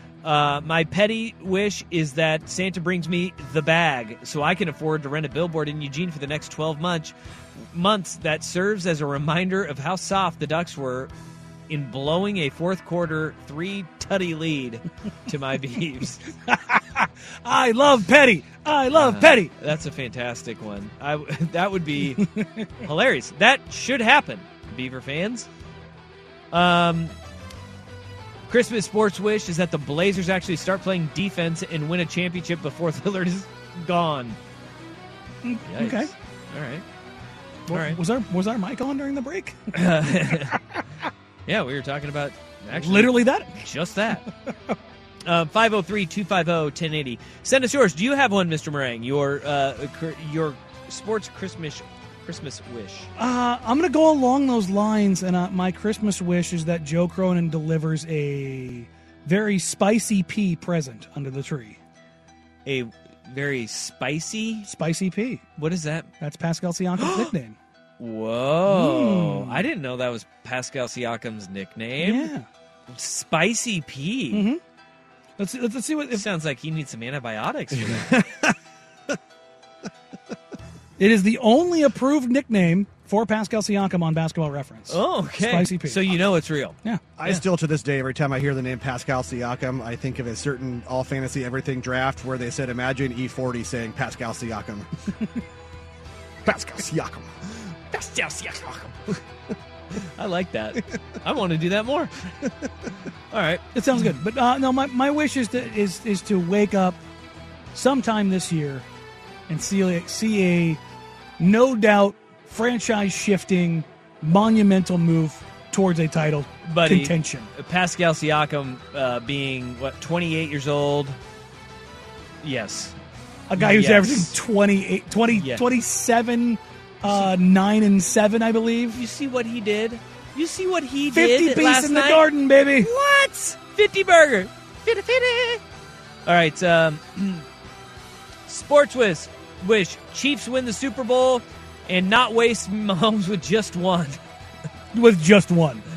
Uh, my petty wish is that Santa brings me the bag so I can afford to rent a billboard in Eugene for the next 12 months, months that serves as a reminder of how soft the Ducks were in blowing a fourth quarter three tutty lead to my Beeves. I love Petty. I love Uh, Oh, Petty. That's a fantastic one. I w that would be hilarious. That should happen, Beaver fans. Um, Christmas sports wish is that the Blazers actually start playing defense and win a championship before Lillard is gone. Yikes. Mm, Okay. All right. Wa- All right. Was our was our mic on during the break? Yeah, we were talking about actually Literally that? just that. Uh, 503 250 1080. Send us yours. Do you have one, Mr. Meringue? Your uh, cr- your sports Christmas Christmas wish. Uh, I'm going to go along those lines, and uh, my Christmas wish is that Joe Cronin delivers a very spicy pea present under the tree. A very spicy. Spicy pea. What is that? That's Pascal Siakam's nickname. Whoa. Mm. I didn't know that was Pascal Siakam's nickname. Yeah. Spicy P. Mhm. Let's, let's let's see what it sounds like. He needs some antibiotics for that. It is the only approved nickname for Pascal Siakam on Basketball Reference. Oh, okay. Spicy pea. So you know it's real. Yeah. I still, to this day, every time I hear the name Pascal Siakam, I think of a certain all fantasy everything draft where they said, "Imagine E40 saying Pascal Siakam." Pascal Siakam. Pascal Siakam. I like that. I want to do that more. All right, it sounds good. But uh, no, my, my wish is to is is to wake up sometime this year and see a, see a no doubt franchise shifting monumental move towards a title buddy. contention. Pascal Siakam uh, being what 28 years old. Yes, A guy who's Yes. averaging 28, 20, Yeah. 27, uh, 9 and 7, I believe. You see what he did? You see what he 50 did last piece in the night? garden, baby. What? 50 burger. 50 50. All right. Um, sports wish. Wish Chiefs win the Super Bowl and not waste Mahomes with just one. With just one.